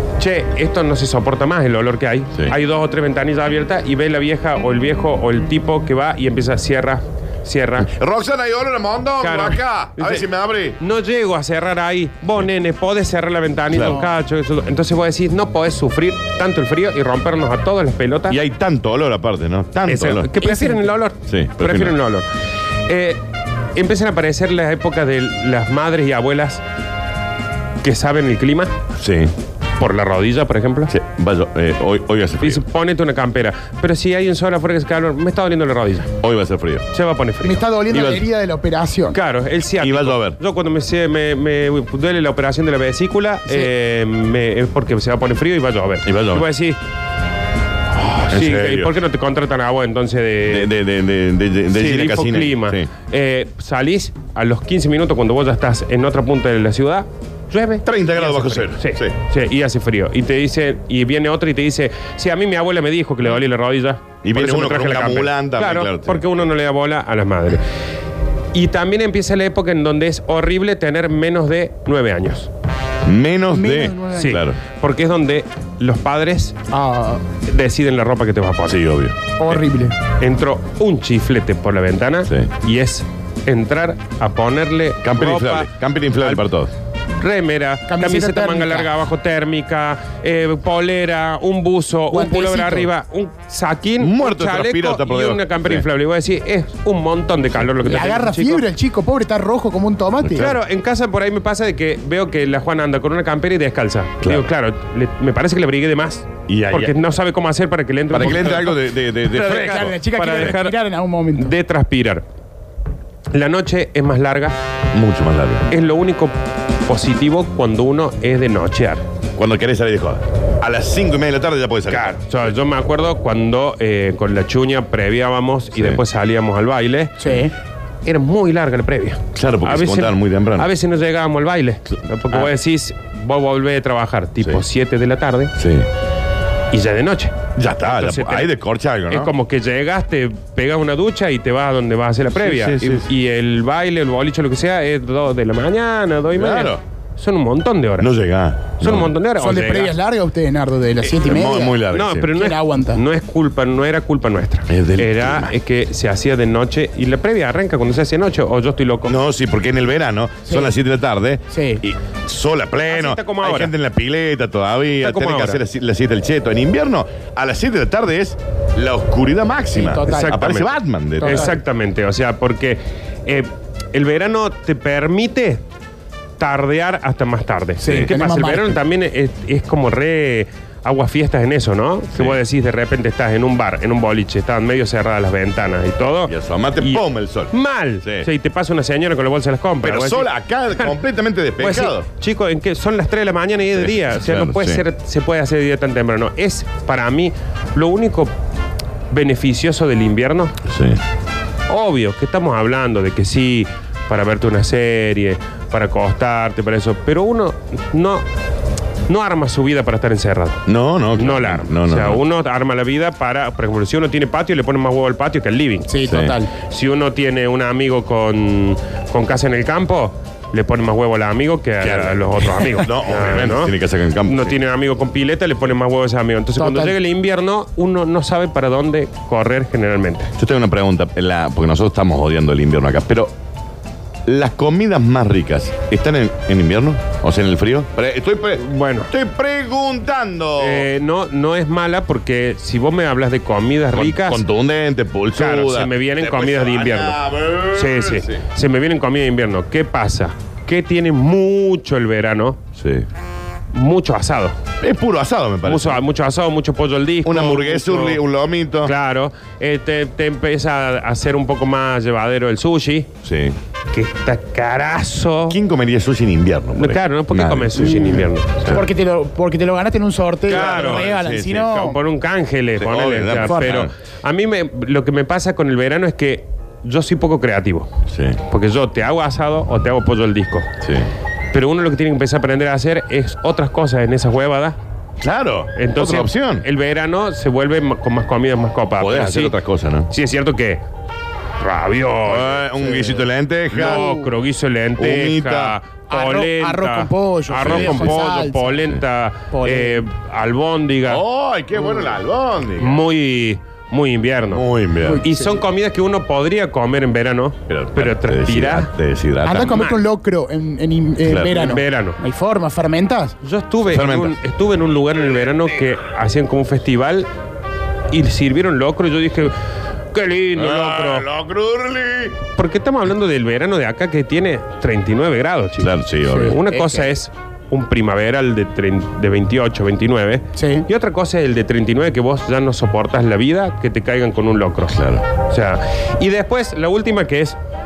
che, esto no se soporta más el olor que hay. Sí. Hay dos o tres ventanillas abiertas y ve la vieja o el viejo o el tipo que va y empieza a cierra, cierra. Roxana, hay olor a montón Claro. por acá. A ver Dice, si me abre. No llego a cerrar ahí. Vos, nene, podés cerrar la ventanita Claro. un cacho. eso. Entonces vos decís, no podés sufrir tanto el frío y rompernos a todas las pelotas. Y hay tanto olor aparte, ¿no? Tanto Eso, olor. que prefieren el olor. Sí, prefiero. prefieren el olor. Eh, empiezan a aparecer las épocas de las madres y abuelas que saben el clima, Sí. por la rodilla, por ejemplo. sí. Vaya, eh, hoy, hoy hace Y Dice, frío. ponete una campera. Pero si hay un sol afuera que se calor, me está doliendo la rodilla. Hoy va a ser frío. Se va a poner frío. Me está doliendo Iba- la herida de la operación. Claro, el ciático. Y va a llover. Yo cuando me, se- me, me duele la operación de la vesícula, eh, me- es porque se va a poner frío y va a llover. Y va a llover. Y vos decís, "Ah, En sí, serio. ¿y por qué no te contratan a vos entonces De, de, de, de, de, de, Sí, Gina el Cassini. infoclima. Sí. Eh, salís a los 15 minutos cuando vos ya estás en otra punta de la ciudad, llueve. 30 y grados hace bajo frío. cero. Sí, sí, y hace frío. Y te dice, y viene otro y te dice, sí, a mí mi abuela me dijo que le dolía la rodilla. Y viene por eso me uno con traje un la camulán campera". también, Claro, claro, sí. porque uno no le da bola a las madres. Y también empieza la época en donde es horrible tener menos de 9 años. Menos, Menos de. de nueve Sí, Ah. Claro. porque es donde los padres Ah, deciden la ropa que te vas a poner. Sí, obvio. horrible. Eh, entró un chiflete por la ventana Sí. y es entrar a ponerle Campera ropa, inflable. Campera inflable al- para todos. remera, Camiseta camiseta, manga térmica. larga abajo térmica, eh, polera, un buzo, un Guantecito. pullover arriba, un saquín, Muerto de un chaleco transpirota por y debajo. una campera Sí. inflable. Y voy a decir, es un montón de calor lo que Le te tengo, agarra chico. fiebre el chico, pobre, está rojo como un tomate. Claro, en casa por ahí me pasa de que veo que la Juana anda con una campera y descalza. Claro. Digo, claro, le- me parece que le brigué de más. Y ahí- porque no sabe cómo hacer para que le entre Para un que le entre montón. algo de, de, de, de Para fresco. Claro, la chica Para quiere dejar- respirar en algún momento. de transpirar. La noche es más larga, Mucho más largo. es lo único positivo cuando uno es de nochear. Cuando querés salir de joda. A las 5 y media de la tarde ya podés salir. O sea, yo me acuerdo cuando eh, con la chuña previábamos y Sí. después salíamos al baile. Sí. Era muy larga la previa. Claro, porque se juntaban muy temprano. A veces no llegábamos al baile. Porque Ah. vos decís, vos volvés a trabajar tipo Sí. 7 de la tarde Sí. y ya de noche. Ya está, Entonces, ya- ahí te- descorcha algo, ¿no? Es como que llegas, te pegas una ducha y te vas a donde vas a hacer la previa. sí, y, sí, sí. y el baile, el boliche, lo que sea, es 2 de la mañana, 2 y media. Claro. Son un montón de horas. No llega. Son un montón de horas. ¿Son O de llegas. previas largas ustedes, Nardo? Eh, De las siete y media. Muy, muy largo. No, pero no ¿Quién es, aguanta? no es culpa, no era culpa nuestra. Es del era clima. es que se hacía de noche y la previa arranca cuando se hace de noche o yo estoy loco. No, sí, porque en el verano son las 7 de la tarde Sí. y sol a Así pleno. está como Hay ahora. gente en la pileta todavía. Está como Tienen que ahora. hacer así- las 7 del cheto. En invierno, a las 7 de la tarde es la oscuridad máxima. Sí, total. Aparece Exactamente. Batman. De Exactamente, o sea, porque eh, el verano te permite tardear hasta más tarde. Sí, ¿Qué tenés pasa? más El verano margen. también es, es como re aguas fiestas en eso, ¿no? Sí. Que vos decís, de repente estás en un bar, en un boliche, estaban medio cerradas las ventanas y todo. Y asomate, ¡pum! el sol. Mal. Sí. O sea, y te pasa una señora con la bolsa de las compras. Pero Vos sol decís, acá completamente Pues sí, despejado. chico, ¿en qué? son las 3 de la mañana y es de Sí, día. O sea, claro, no puede sí. ser, se puede hacer de día tan temprano. Es para mí lo único beneficioso del invierno. Sí. Obvio que estamos hablando de que sí, para verte una serie, para acostarte, para eso. Pero uno no, no arma su vida para estar encerrado. No, no. No la arma. No, no. o sea, no. uno arma la vida para, por ejemplo, si uno tiene patio, le pone más huevo al patio que al living. Sí. Sí, total. Si uno tiene un amigo con, con casa en el campo, le pone más huevo al amigo que a, Claro. a los otros amigos. No, obviamente, tiene que hacer en el campo, No sí. tiene amigo con pileta, le pone más huevo a ese amigo. Entonces, cuando Total. llega el invierno, uno no sabe para dónde correr generalmente. Yo tengo una pregunta, la- porque nosotros estamos odiando el invierno acá, pero ¿Las comidas más ricas están en, en invierno? ¿O sea, en el frío? Pre- estoy, pre- Bueno. estoy preguntando. Eh, no, no es mala porque si vos me hablas de comidas Con- ricas. Contundente, pulsuda. Claro, se me vienen Después comidas de van invierno. a ver, Sí, sí, Se me vienen comida de invierno. ¿Qué pasa? Que tiene mucho el verano, Sí. mucho asado. Es puro asado, me parece. Mucho, mucho asado, mucho pollo al disco. Una hamburguesa, mucho- un, li- un lomito. Claro. Eh, te, te empieza a hacer un poco más llevadero el sushi, Sí. que está carazo. ¿Quién comería sushi en invierno? No, por claro, ¿no? ¿por qué Nadie. comes sushi en invierno? Porque te, lo, porque te lo ganaste en un sorteo. Claro, te lo regalan, sí, si sí, no- Como Por un cángel, Sí, ponele, obvio, da claro, forma. Pero a mí me, lo que me pasa con el verano es que yo soy poco creativo. Sí, Porque yo te hago asado o te hago pollo al disco. sí. Pero uno lo que tiene que empezar a aprender a hacer es otras cosas en esas huevadas. Claro. Entonces, otra opción. el verano se vuelve ma- con más comidas, más copas. Podés Pero hacer sí- otra cosa, ¿no? Sí, es cierto que raviol, Eh, un guisito de lenteja. Uh, locro, guiso de lenteja, Humita. Arroz- polenta, arroz con pollo, arroz fideos con con pollo, salsa. polenta, eh, Polenta. Oh. albóndiga. ¡Ay, qué bueno el Mm. albón! Muy, muy invierno. Muy bien. y son comidas que uno podría comer en verano, pero, transpira. Te deshidrata. Anda a comer mal. con locro en, en- en Claro, verano. Ah, en verano. No hay forma, fermentas. Yo estuve en, Fermenta. un, estuve en un lugar en el verano que hacían como un festival y sirvieron locro y yo dije, qué lindo Ah, locro. locro Urli. Porque estamos hablando del verano de acá que tiene 39 grados, chicos. Claro, sí, obvio. Una Es cosa que- es un primaveral de, trein- de 28, 29. Sí. Y otra cosa es el de 39 que vos ya no soportas la vida, que te caigan con un locro. Claro. O sea, y después la última que es,